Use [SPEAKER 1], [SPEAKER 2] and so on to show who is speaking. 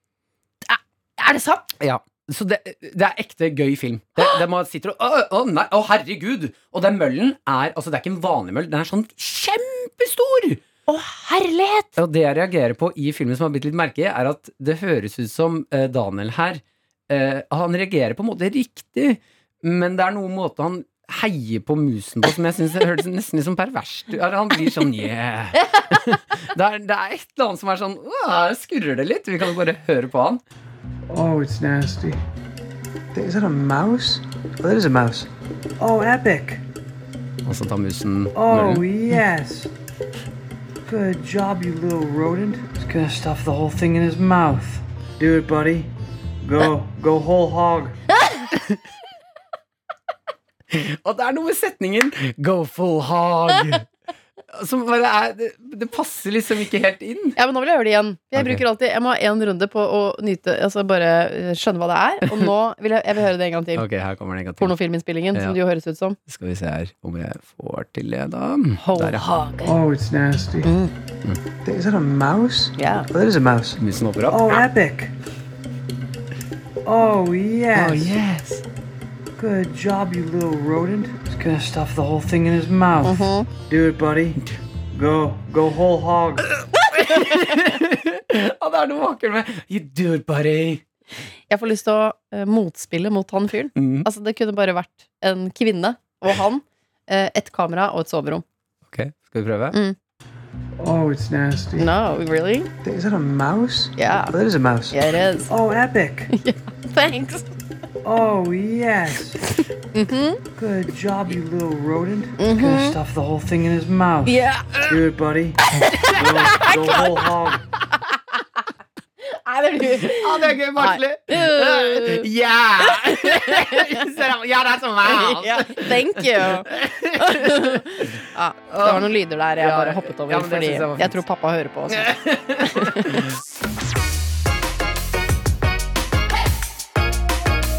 [SPEAKER 1] Er det sant?
[SPEAKER 2] Ja. Så det, det er ekte gøy film. Det, det man sitter og Å, å, nei, å, herregud! Og den møllen er Altså, det er ikke en vanlig møll, den er sånn kjempestor!
[SPEAKER 1] Å, herlighet!
[SPEAKER 2] Og det jeg reagerer på i filmen som har blitt litt merke, er at det høres ut som eh, Daniel her eh, Han reagerer på en måte riktig, men det er noen måte han heier på musen på som jeg syns høres nesten litt sånn perverst ut. Han blir sånn yeah. det, er, det er et eller annet som er sånn «Åh, her skurrer det litt. Vi kan jo bare høre på han.
[SPEAKER 3] Oh, it's nasty. Is that a mouse? Oh, that is a mouse. Oh, epic.
[SPEAKER 2] Og så tar musen
[SPEAKER 3] Oh,
[SPEAKER 2] møllen.
[SPEAKER 3] yes. Good job, you little rodent. He's gonna stuff the whole thing in his mouth. Do it, buddy. Go, go whole hog.
[SPEAKER 2] Og det er noe med setningen 'go full hog' som bare er det, det passer liksom ikke helt inn.
[SPEAKER 1] Ja, men nå vil jeg gjøre det igjen. Jeg
[SPEAKER 2] Ok.
[SPEAKER 1] bruker alltid, jeg må ha én runde på å nyte Altså bare eh, skjønne hva det er. Og nå vil jeg, jeg vil høre det en gang til.
[SPEAKER 2] Ok, her kommer den en gang til.
[SPEAKER 1] Pornofilminnspillingen,
[SPEAKER 2] Ja.
[SPEAKER 1] som det jo høres ut som.
[SPEAKER 2] Skal vi se her om jeg får til det, da. Der, ja.
[SPEAKER 3] Oh, it's nasty. Is that a mouse?
[SPEAKER 1] Yeah.
[SPEAKER 3] Oh, that is a mouse.
[SPEAKER 2] Musen hopper opp.
[SPEAKER 3] Oh, epic. Oh, yes.
[SPEAKER 2] yes.
[SPEAKER 3] Good job, you little rodent. He's gonna stuff the whole thing in his mouth.
[SPEAKER 1] Mm-hmm.
[SPEAKER 3] Do it, buddy. Go, go whole hog.
[SPEAKER 2] Ja, det er noe vakkert med You do it, buddy.
[SPEAKER 1] Jeg får lyst til å eh, motspille mot han fyren.
[SPEAKER 2] Mm.
[SPEAKER 1] Altså, det kunne bare vært en kvinne og han. eh, Et kamera og et soverom.
[SPEAKER 2] Ok, skal vi prøve?
[SPEAKER 3] Oh, it's nasty.
[SPEAKER 1] No, really?
[SPEAKER 3] Is that a mouse?
[SPEAKER 1] Yeah.
[SPEAKER 3] Oh, that is a mouse.
[SPEAKER 1] Yeah, it is.
[SPEAKER 3] Oh, epic.
[SPEAKER 1] Thanks.
[SPEAKER 3] Oh, yes.
[SPEAKER 1] Mm-hmm.
[SPEAKER 3] Good job, you little rodent. He's gonna stuff the whole thing in his mouth.
[SPEAKER 1] Yeah.
[SPEAKER 3] Do it, buddy. Go, go whole hog.
[SPEAKER 1] Nei, det blir
[SPEAKER 2] Ja, det er gøy, Martle.
[SPEAKER 1] Uh.
[SPEAKER 2] Yeah! ja, det er som meg.
[SPEAKER 1] Ja, Thank you! ja, det var noen lyder der jeg
[SPEAKER 2] Ja,
[SPEAKER 1] bare hoppet over,
[SPEAKER 2] ja, men det
[SPEAKER 1] fordi
[SPEAKER 2] synes jeg var
[SPEAKER 1] jeg,
[SPEAKER 2] fint.
[SPEAKER 1] tror pappa hører på. Også.